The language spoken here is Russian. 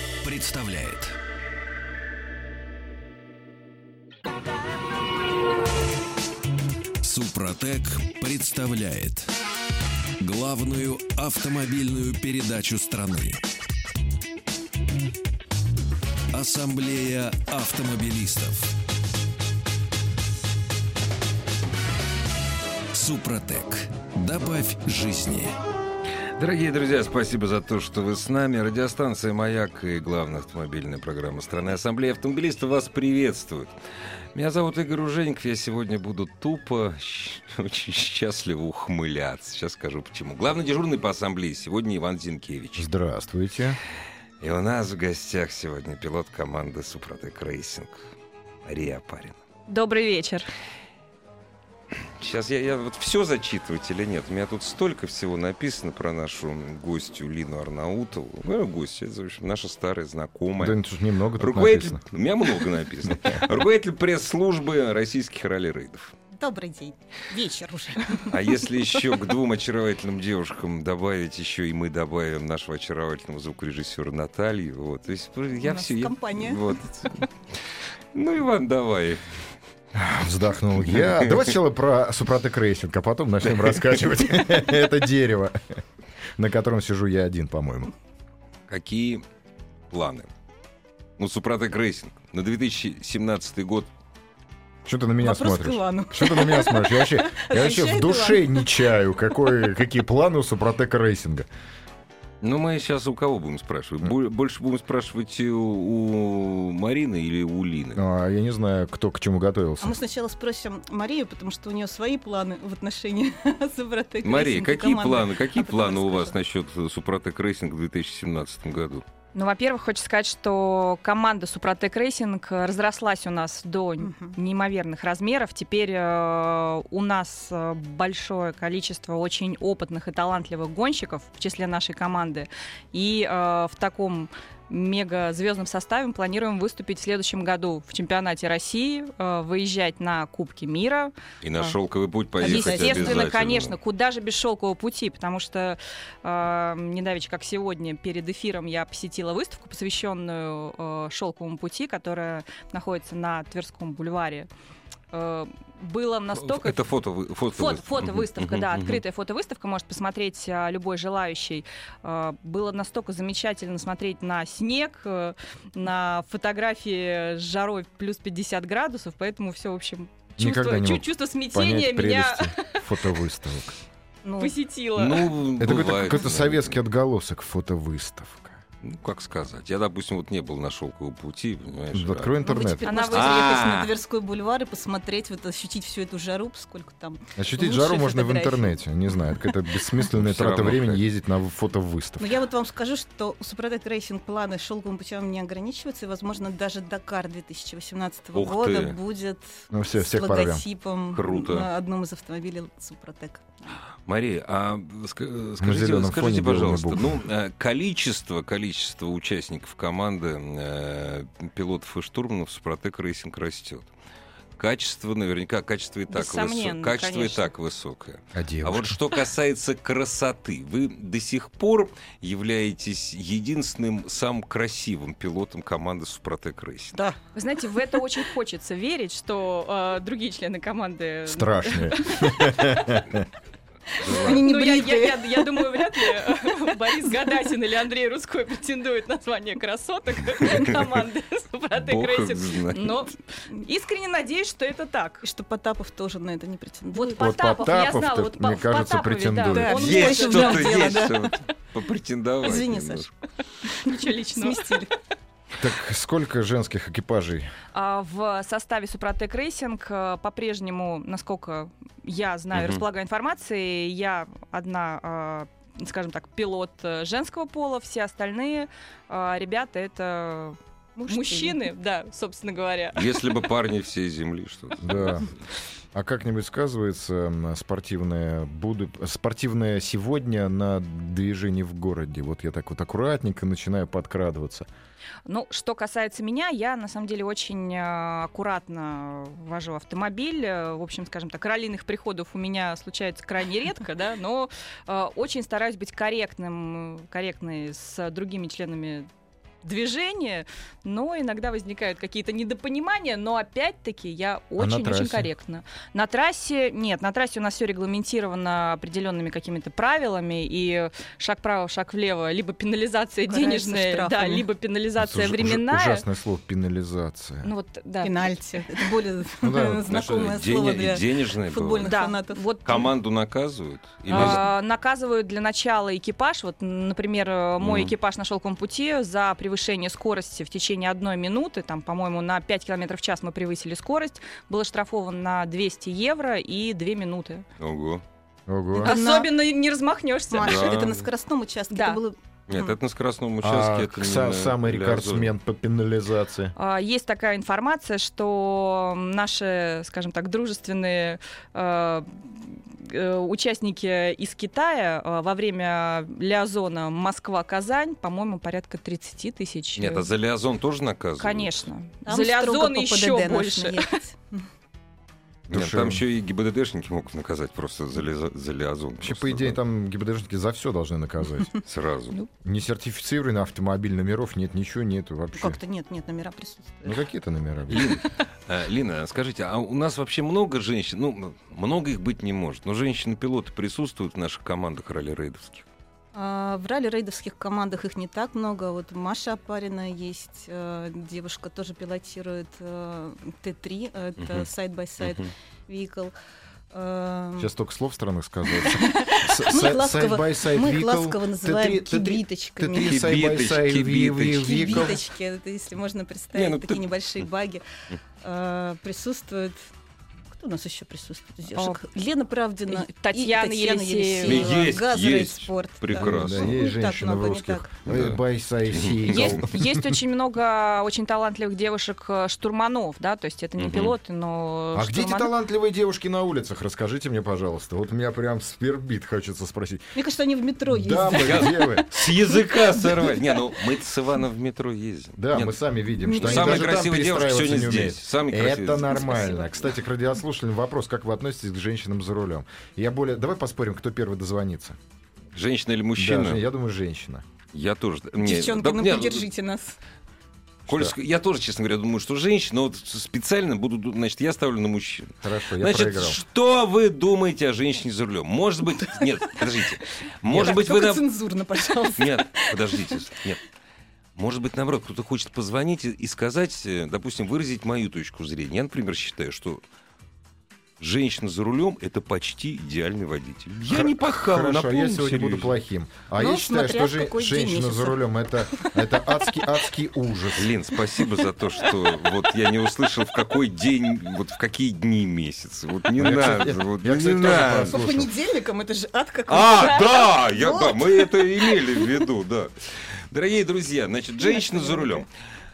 представляет. Супротек представляет главную автомобильную передачу страны. Ассамблея автомобилистов. Супротек. Добавь жизни. Дорогие друзья, спасибо за то, что вы с нами. Радиостанция «Маяк» и главная автомобильная программа страны Ассамблея автомобилистов вас приветствует. Меня зовут Игорь Ужеников. Я сегодня буду тупо, щ- очень счастливо ухмыляться. Сейчас скажу почему. Главный дежурный по Ассамблее сегодня Иван Зинкевич. Здравствуйте. И у нас в гостях сегодня пилот команды «Супротек Рейсинг» Мария Парин. Добрый вечер. Сейчас я, я вот все зачитывать или нет? У меня тут столько всего написано про нашу гостью Лину Арнаутову. Ну, гостья, это, в общем, наша старая знакомая. Да ну, тут немного тут Руководитель... написано. У меня много написано. Руководитель пресс-службы российских ралли-рейдов. Добрый день. Вечер уже. А если еще к двум очаровательным девушкам добавить еще и мы добавим нашего очаровательного звукорежиссера Наталью, вот, то есть я У нас все... компания. вот. Ну, Иван, давай. Вздохнул я. Давай сначала про Супротек Рейсинг, а потом начнем раскачивать это дерево, на котором сижу я один, по-моему. Какие планы? Ну, Супротек Рейсинг на 2017 год. Что ты на меня Вопрос к смотришь? Илану. Что ты на меня смотришь? Я вообще, я вообще в Означает душе не чаю, какой, какие планы у Супротека Рейсинга. Ну, мы сейчас у кого будем спрашивать? Бо- Больше будем спрашивать э, у Марины или у Лины? А, я не знаю, кто к чему готовился. А мы сначала спросим Марию, потому что у нее свои планы в отношении Супротек. Мария, Рейсинг и какие команды. планы? Какие А потом планы у вас расскажем. насчет э, Супротек Рейсинг в 2017 году? Ну, во-первых, хочу сказать, что команда Супротек Рейсинг э, разрослась у нас до н- Мгм. неимоверных размеров. Теперь э, у нас э, большое количество очень опытных и талантливых гонщиков в числе нашей команды. И э, в таком мега звездном составе мы планируем выступить в следующем году в чемпионате России, э, выезжать на Кубки мира, И на А. шелковый путь поехать Естественно, обязательно. конечно, куда же без шелкового пути, потому что э, недавеча, как сегодня, перед эфиром я посетила выставку, посвященную э, шелковому пути, которая находится на Тверском бульваре. Э, было настолько... Ну, Это фото, вы- фото, Фото, фотовыставка, да, открытая. открытая фотовыставка, может посмотреть а, любой желающий. А, Было настолько замечательно смотреть на снег, э, на фотографии с жарой плюс 50 градусов, поэтому все, в общем, Никогда чувство, не чу- мог чувство смятения меня Понять прелести фотовыставок. Ну, посетило. Ну, Это какой-то бывает, какой-то да. советский отголосок фотовыставка. Ну, как сказать. Я, допустим, вот не был на шелковом пути, понимаешь. а- Открой ну, вы интернет. теперь Она можете выйдет. ехать А. на Тверской бульвар и посмотреть, вот, ощутить всю эту жару, поскольку там... Ощутить Лучшие жару можно в фотографии. интернете. Не знаю, это какая-то бессмысленная Всё трата равно времени как. ездить на Но фотовыставку. я вот вам скажу, что у Супротек Рейсинг планы шелковым путем не ограничиваются, и, возможно, даже Дакар 2018 Ух года ты. будет Ну всё, с всех порвем. логотипом Круто. на одном из автомобилей Супротек. Мария, а ск- скажите, зелёном скажите, фоне пожалуйста, белыми ну, э, количество, количество участников команды э, пилотов и штурманов Супротек Рейсинг растет. Качество наверняка, качество и так, высо- Несомненно, качество и конечно. так высокое. А А вот что касается красоты, вы до сих пор являетесь единственным самым красивым пилотом команды Супротек Рейсинг. Да, Вы знаете, в это очень хочется верить, что э, другие члены команды... Страшные. они не Ну, я, я- бритые. я- я думаю, вряд ли э, Борис Гадатин или Андрей Рудской претендует на звание красоток команды Супротек Бог их Рейсинг. знает. Но искренне надеюсь, что это так. И что Потапов тоже на это не претендует. Вот Вот Потапов, я Потапов-то, знала, вот по- мне в кажется, Потапове, претендует. да, Да, он есть точно что-то, знал дело, есть да. что попретендовать. Извини, немножко. Саша. Ничего личного. Сместили. Так сколько женских экипажей? А В составе Супротек Рейсинг э, по-прежнему, насколько я знаю, Мгм. располагаю информацией, я одна, э, скажем так, пилот э, женского пола, все остальные э, ребята это Мужчины, да, собственно говоря. Если бы парни всей земли, что Да. А как-нибудь сказывается м, спортивное, буду... спортивное сегодня на движении в городе? Вот я так вот аккуратненько начинаю подкрадываться. Ну, что касается меня, я на самом деле очень э, аккуратно вожу автомобиль. Э, В общем, скажем так, раллиных приходов у меня случается крайне редко, да, но э, очень стараюсь быть корректным, э, корректной с другими членами движения, но иногда возникают какие-то недопонимания, но опять-таки я очень-очень трассе? корректна. На трассе нет, на трассе у нас все регламентировано определенными какими-то правилами и шаг вправо, шаг влево, либо пенализация Карается денежная, да, штрафами. либо пенализация Это уж- уж- временная. Ужасное слово пенализация. Ну вот, да. Пенальти. Это более Ну да, вот, знакомое слово для денежные футбольных Да, фанатов. вот Команду наказывают? Или- а, наказывают для начала экипаж. Вот, например, э, мой Мгм. экипаж на шелковом пути за превышение скорости в течение одной минуты, там, по-моему, на 5 км в час мы превысили скорость, было штрафован на 200 евро и 2 минуты. Ого. Ого. Да. Она- Особенно не размахнешься. Маша, Да. это на скоростном участке. Да. Это было Нет, М. это на скоростном А участке. это не са- на- самый для рекордсмен по пенализации. А, Есть такая информация, что наши, скажем так, дружественные э, э, участники из Китая э, во время Лиазона Москва-Казань, по-моему, порядка 30 тысяч. Азова. Нет, а за Лиазон тоже наказывают? Конечно. там строго За Лиазон по еще ПДД больше. нужно ехать. Нет, Душевно. там еще и ГИБДДшники могут наказать просто за, лиза- за Лиазон. Вообще, по просто, идее, да, там ГИБДДшники за все должны наказывать. Сразу. Ну, Не сертифицированный автомобиль, номеров нет, ничего нету вообще. Как-то нет, нет, номера присутствуют. Ну какие-то номера. блин. Лин, э, Лина, скажите, а у нас вообще много женщин? Ну, м- много их быть не может, но женщины-пилоты присутствуют в наших командах ралли-рейдовских. А, В ралли-рейдовских командах их не так много. Вот Маша Апарина есть, э, девушка тоже пилотирует э, Т3, это Мгм. сайт-бай-сайт Мгм. vehicle. Эм, Сейчас только слов странных сказал. Мы их ласково- Мы их ласково называем кибиточками. Т3 сайт-бай-сайт Кибиточки, vehicle. Кибиточки, это если можно Не, представить, ну такие ты- небольшие баги. Э, Присутствует... Кто у нас еще присутствует? из девушек? Лена Правдина. И и Татьяна Елисеева. Есть, Газ, есть. спорт. да. Прекрасно. Да, Ну, есть не так женщины в много, не русских. так. Да. Бай-сайт Есть, vehicle. есть очень много очень талантливых девушек э, штурманов, да, то есть это не Мгм. пилоты, но А где эти штурманы. талантливые девушки на улицах? Расскажите мне, пожалуйста. Вот меня прям свербит, хочется спросить. Мне кажется, они в метро ездят. Дамы, где вы? С языка сорвать. Не, ну мы с Ивана в метро ездим. Да, Нет, мы сами видим, что они Самые даже там красивые девушки перестраиваться сегодня не умеют. здесь. Самые красивые. Это нормально. Спасибо. Кстати, к радиослушателям вопрос, как вы относитесь к женщинам за рулем? Я более... Давай поспорим, кто первый дозвонится. Женщина или мужчина? Да, я... я думаю, женщина. тоже. Не, Девчонки, да, ну не, поддержите нас. Коль Что? ск- я тоже, честно говоря, думаю, что женщина, вот специально буду, значит, я ставлю на мужчин. Хорошо, я Значит, проиграл. что вы думаете о женщине за рулем? Может быть, нет, подождите. Может быть, вы Только на... цензурно, пожалуйста. Нет, подождите, нет. Может быть, наоборот, кто-то хочет позвонить и- и сказать, э, допустим, выразить мою точку зрения. Я, например, считаю, что женщина за рулем это почти идеальный водитель. Я Хор- не пахал, Хорошо, а напомню, я сегодня серьезно. буду плохим. А Ну, я считаю, смотря в что же- какой день женщина за месяца. рулем это, это адский, адский ужас. Лин, спасибо за то, что вот я не услышал, в какой день, вот в какие дни месяца. Вот не Ну, я, надо, кстати, вот я, не кстати, тоже надо. По А, Слушай. понедельникам это же ад какой А, да, я, Вот. да, мы это имели в виду, да. Дорогие друзья, значит, женщина за рулем.